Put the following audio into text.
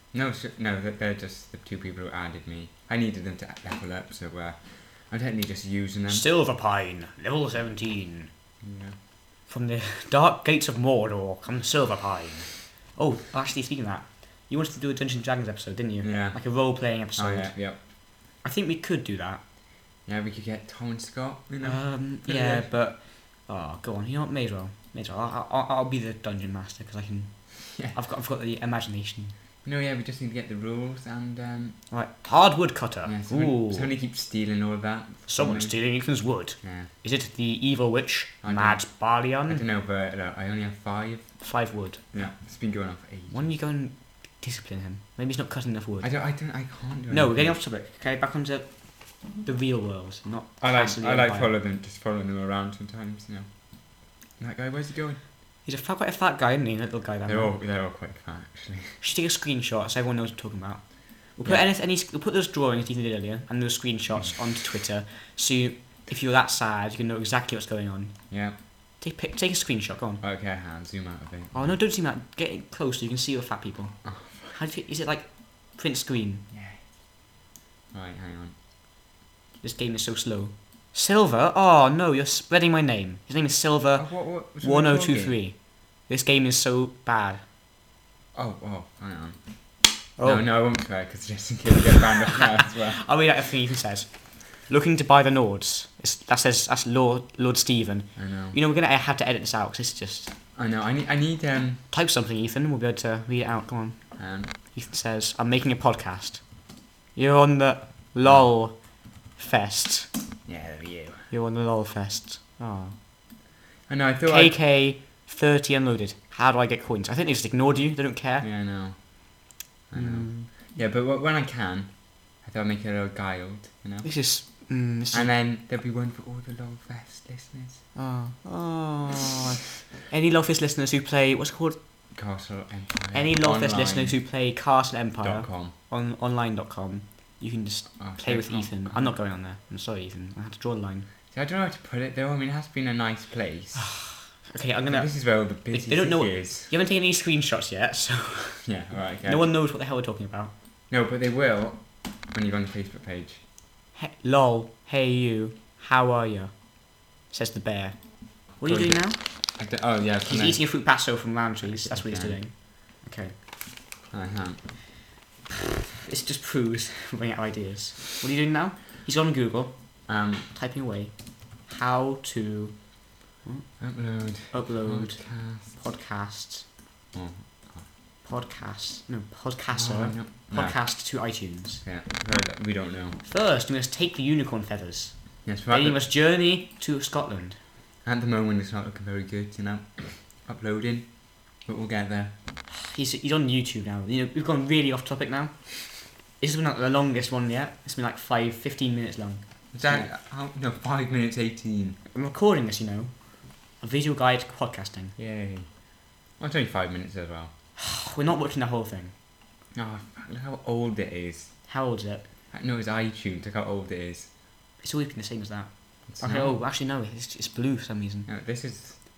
no, so, no. that- They're just the two people who added me. I needed them to level up, so uh, I'm technically just using them. Silver Pine, level seventeen. Yeah. From the dark gates of Mordor, come Silver Pine. Oh, actually, speaking of that, you wanted to do a Dungeons and Dragons episode, didn't you? Yeah. Like a role-playing episode. Oh yeah. Yep. I think we could do that. Yeah, we could get Tom and Scott. You know. Um, Yeah, yeah, yeah. but oh, go on. You know what? May as well. May as well. I'll, I'll, I'll be the dungeon master because I can. Yeah. I've got I've got the imagination. No, yeah, we just need to get the rules and um, Right, hardwood cutter. yeah, Uh, Ooh, someone, somebody keeps stealing all of that. someone's Someone- stealing Ethan's wood. Yeah, Is it the evil witch, I Mad I Barlion? don't know, but uh, I only have five. Five wood. No, it's been going on for ages. Why don't you go and discipline him? Maybe he's not cutting enough wood. I don't, I don't, I can't do. no, we're anything. getting off topic. Okay, back onto the real world, not. I like, Castle I like Empire. follow them, just following them around sometimes. You know. And that guy, where's he going? He's a fat, quite a fat guy, isn't he? That little guy down They're there. all, they're all quite fat actually. Should take a screenshot so everyone knows what I'm talking about. We'll put Yeah. Mm. any, any, we'll put those drawings Ethan did earlier and those screenshots onto Twitter, so you, if you're that sad, you can know exactly what's going on. Yeah. Take pic, take a screenshot. Go on. Okay, Han, zoom out a bit. Oh no, don't zoom out. Get it close so you can see all the fat people. Oh, How do you, is it like print screen? Yeah. Right, hang on. This game is so slow. Silver. Oh no, you're spreading my name. His name is Oh, Silver. what, what, what's Uh, One wrong oh with two the game? three. This game is so bad. Oh, oh, hang on. Oh, No, no, I won't swear because just in case we get banned off now as well. I'll read out everything Ethan says. Looking to buy the Nords. It's, that says that's Lord Lord Stephen. I know. You know, we're gonna have to edit this out because it's just I know. I need. I need. Um. Type something, Ethan. We'll be able to read it out. Come on. um Ethan says, I'm making a podcast. You're on the LOL Fest. yeah, there you. You're on the LOL Fest. Oh. I know. I thought. I'd- KK 30 unloaded. How do I get coins? I think they just ignored you. They don't care. Yeah, I know. I know. Mm. Yeah, but wh- when I can, I thought I'd make it a little guiled, you know. This is. Mm, this is And then there'll be one for all the long fest listeners. oh, oh. Any LOLFest listeners who play. What's it called? Castle Empire. Any LOLFest Online listeners who play Castle Empire dot com. on online.com. You can just Oh, play with dot com. Ethan. I'm not going on there. I'm sorry, Ethan. I had to draw the line. See, I don't know how to put it though. I mean, it has been a nice place. Okay, I'm But gonna. This is where all the busy they don't know what- city is. You haven't taken any screenshots yet, so Yeah, alright, okay. no one knows what the hell we're talking about. No, but they will when you go on the Facebook page. He- Lol, hey you, how are you? Says the bear. What are you Good. doing now? I d- oh, yeah, He's eating a fruit passo from Roundtree's. That's what he's Okay. doing. Okay. I am. This just proves we're running out of ideas. What are you doing now? He's on Google, Um, typing away how to upload. upload podcast, Podcast. Oh, podcast, no, oh, podcaster, no. No. podcast to iTunes. Yeah, right, we don't know. First, we must take the unicorn feathers. Yes, right. Then you must journey to Scotland. At the moment, it's not looking very good, you know. Uploading, but we'll get there. He's, he's on YouTube now. You know, we've gone really off topic now. This has been like the longest one yet. It's been like five, 15 minutes long. Is that how, oh, no five minutes eighteen? I'm recording this, you know. A visual guide to podcasting. Yay! Well, it's only five minutes as well. We're not watching the whole thing. Oh, fuck, look how old it is. How old is it? No, it's iTunes. Look how old it is. It's always been the same as that. It's Okay, not- oh, actually, no, it's, it's blue for some reason. No, this is.